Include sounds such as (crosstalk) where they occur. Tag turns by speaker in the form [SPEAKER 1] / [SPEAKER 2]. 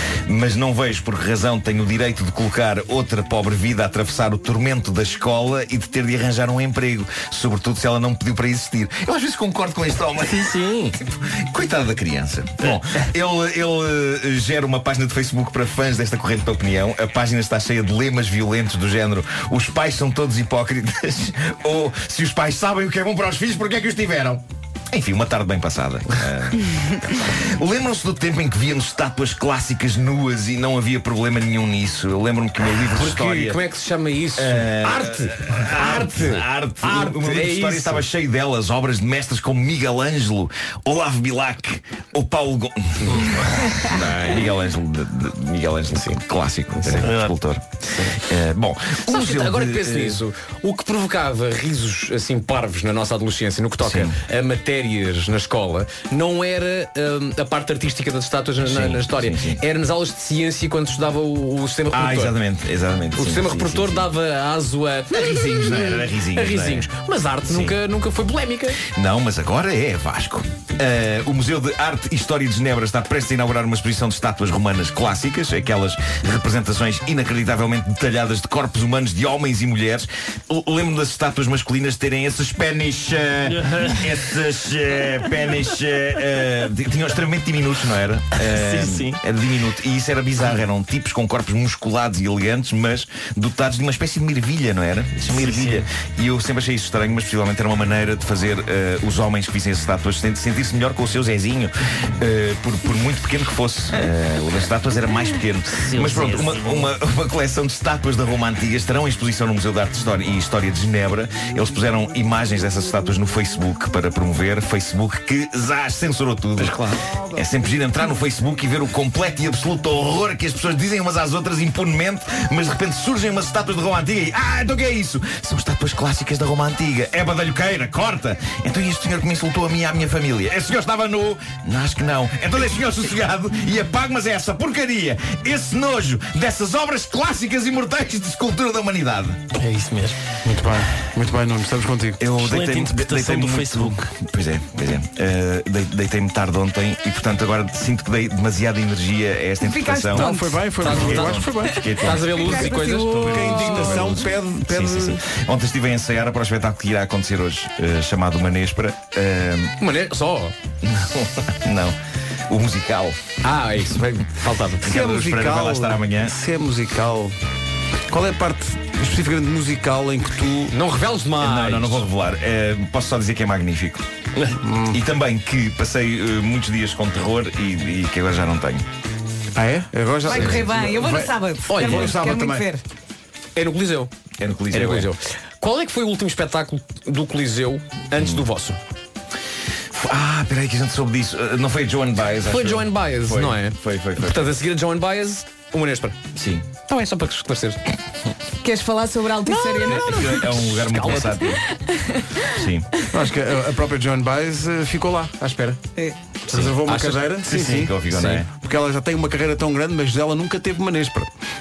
[SPEAKER 1] mas não vejo por que razão tenho o direito de colocar outra pobre vida a atravessar o tormento da escola e de ter de arranjar um emprego, sobretudo se ela não pediu para existir. Eu às vezes concordo com este homem. Sim, sim. Coitado da criança. Bom, (laughs) ele, ele eh, gera uma página de Facebook para fãs desta corrente de opinião. A página está cheia de lemas violentos do género os pais são todos hipócritas (laughs) ou se os pais sabem o que é bom para os filhos, porque é que os tiveram? Enfim, uma tarde bem passada. Ah. Lembram-se do tempo em que víamos estátuas clássicas nuas e não havia problema nenhum nisso? Eu lembro-me que o meu livro de
[SPEAKER 2] Porque,
[SPEAKER 1] história...
[SPEAKER 2] como é que se chama isso?
[SPEAKER 1] Eh,
[SPEAKER 2] Arte!
[SPEAKER 1] Arte! Arte!
[SPEAKER 2] Arte,
[SPEAKER 1] O meu livro
[SPEAKER 2] é
[SPEAKER 1] de história
[SPEAKER 2] isso.
[SPEAKER 1] estava cheio delas, obras de mestres como Miguel Ângelo, Olavo Bilac ou Paulo Gon... (laughs) Não, Miguel Ângelo, de- de- Miguel Ângelo, sim, clássico, né, escultor. Eh, bom, o
[SPEAKER 2] Sabes que,
[SPEAKER 1] museu
[SPEAKER 2] agora
[SPEAKER 1] de,
[SPEAKER 2] que penso
[SPEAKER 1] eh,
[SPEAKER 2] nisso, o que provocava risos assim parvos na nossa adolescência, no que toca a matérias na escola, não era hum, a parte artística das estátuas na, na- na história. Era nas aulas de ciência quando estudava o, o sistema
[SPEAKER 1] Ah,
[SPEAKER 2] reprodutor.
[SPEAKER 1] exatamente, exatamente.
[SPEAKER 2] O
[SPEAKER 1] sim,
[SPEAKER 2] sistema
[SPEAKER 1] sim,
[SPEAKER 2] reprodutor dava aso a... A
[SPEAKER 1] risinhos, não é? era? (laughs) A risinhos,
[SPEAKER 2] A risinhos.
[SPEAKER 1] não era?
[SPEAKER 2] Mas a arte
[SPEAKER 1] Sim.
[SPEAKER 2] nunca, nunca foi polémica.
[SPEAKER 1] Não, mas agora é Vasco. Ah, o Museu de Arte e História de Genebra está prestes a inaugurar uma exposição de estátuas romanas clássicas, aquelas representações inacreditavelmente detalhadas de corpos humanos de homens e mulheres. L- Lembro-me das estátuas masculinas terem esses pênis. ah, esses ah, pênis. ah, ah, di- tinham extremamente diminutos, não era? Ah,
[SPEAKER 3] (laughs) Sim, sim.
[SPEAKER 1] Era diminuto. E isso era bizarro. Eram tipos com corpos musculados e elegantes, mas dotados de uma espécie de mirvilha, não era? Isso é uma mirvilha. E eu sempre achei isso estranho, mas possivelmente era uma maneira de fazer eh, os homens que vissem as estátuas sent- sentir-se melhor com o seu Zezinho, eh, por, por muito pequeno que
[SPEAKER 3] (laughs)
[SPEAKER 1] fosse. Eh, o das estátuas era mais pequeno.
[SPEAKER 3] Seu
[SPEAKER 1] mas pronto, uma,
[SPEAKER 3] Zezinho.
[SPEAKER 1] uma- (laughs) uma coleção de estátuas da Roma Antiga estarão em exposição no Museu de Arte e História- e História de Genebra. Eles puseram imagens dessas estátuas no Facebook para promover. Facebook que zás censurou tudo. É sempre giro entrar no Facebook e ver o completo e absoluto horror que as pessoas dizem umas às outras impunemente, mas de repente surgem umas estátuas de Roma Antiga e ah, então o que é isso? São estátuas clássicas da Roma Antiga. É badalhoqueira, corta. Então e este senhor que me insultou a mim e à minha família? Esse senhor estava nu? Não, acho que não. Então deixe o senhor sossegado e apague-mas essa porcaria, esse nojo dessas obras clássicas imortais de escultura da humanidade.
[SPEAKER 3] É isso mesmo.
[SPEAKER 1] Muito bem, muito bem, Nuno, estamos contigo. Eu
[SPEAKER 3] Excelente
[SPEAKER 1] deitei-me-
[SPEAKER 3] interpretação
[SPEAKER 1] deitei-me
[SPEAKER 3] do
[SPEAKER 1] muito-
[SPEAKER 3] Facebook.
[SPEAKER 1] Pois é, pois é. Uh, dei- Deitei-me tarde ontem e, portanto, agora sinto que dei demasiada energia a esta
[SPEAKER 4] Ficaste
[SPEAKER 1] interpretação.
[SPEAKER 4] tonto. Não, foi bem, foi bem.
[SPEAKER 1] Fiquei
[SPEAKER 4] Eu
[SPEAKER 1] tonto.
[SPEAKER 4] acho que foi bem.
[SPEAKER 1] Fiquei tonto.
[SPEAKER 4] Estás a ver luzes e Ficaste coisas? assim, Porque a indignação
[SPEAKER 1] Estou a ver luzes.
[SPEAKER 4] pede-
[SPEAKER 1] Sim, sim, sim. Ontem estive a ensaiar para o espetáculo que irá acontecer hoje, uh, chamado Manespra. Uh,
[SPEAKER 2] Só?
[SPEAKER 1] (laughs) Não, não. O musical.
[SPEAKER 2] Ah, é isso. Bem, faltava.
[SPEAKER 1] Se é musical, lá estar amanhã.
[SPEAKER 4] Se é musical. Qual é a parte especificamente musical em que tu.
[SPEAKER 2] Não reveles
[SPEAKER 1] Não,
[SPEAKER 2] demais.
[SPEAKER 1] não, não vou revelar. Eh, posso só dizer que é magnífico.
[SPEAKER 2] Hum.
[SPEAKER 1] e também que passei eh, muitos dias com terror e, e que agora já não tenho.
[SPEAKER 4] Ah, é? Agora
[SPEAKER 5] Vai correr bem. Eu vou no
[SPEAKER 1] Vai-
[SPEAKER 5] sábado.
[SPEAKER 2] Olha,
[SPEAKER 5] Quero
[SPEAKER 2] vou no
[SPEAKER 5] muito-
[SPEAKER 2] sábado
[SPEAKER 5] quero muito
[SPEAKER 2] também.
[SPEAKER 5] ver.
[SPEAKER 2] É no Coliseu.
[SPEAKER 1] É no Coliseu.
[SPEAKER 2] Era
[SPEAKER 1] é.
[SPEAKER 2] Coliseu. Qual é que foi o último espetáculo do Coliseu antes do vosso?
[SPEAKER 1] Hum. Ah, peraí que a gente soube disso. Eh, não foi Joan Baez?
[SPEAKER 2] Foi
[SPEAKER 1] acho eu.
[SPEAKER 2] Joan Baez,
[SPEAKER 1] Foi,
[SPEAKER 2] não é?
[SPEAKER 1] Foi, foi, foi.
[SPEAKER 2] Portanto, a seguir a Joan Baez, o Manespra.
[SPEAKER 1] Sim.
[SPEAKER 2] Então é só para esclarecer.
[SPEAKER 5] Queres falar sobre a Altice Arena?
[SPEAKER 1] Aquilo É um lugar muito
[SPEAKER 4] Calma-te.
[SPEAKER 1] versátil. Sim.
[SPEAKER 4] Eu Acho que a, a própria Joan Baez eh, ficou lá, à espera.
[SPEAKER 5] É.
[SPEAKER 4] Reservou uma
[SPEAKER 1] Achas?
[SPEAKER 4] cadeira?
[SPEAKER 1] Sim, sim, que ela ficou, não é?
[SPEAKER 4] Porque ela já tem uma carreira tão grande, mas ela nunca teve manespra.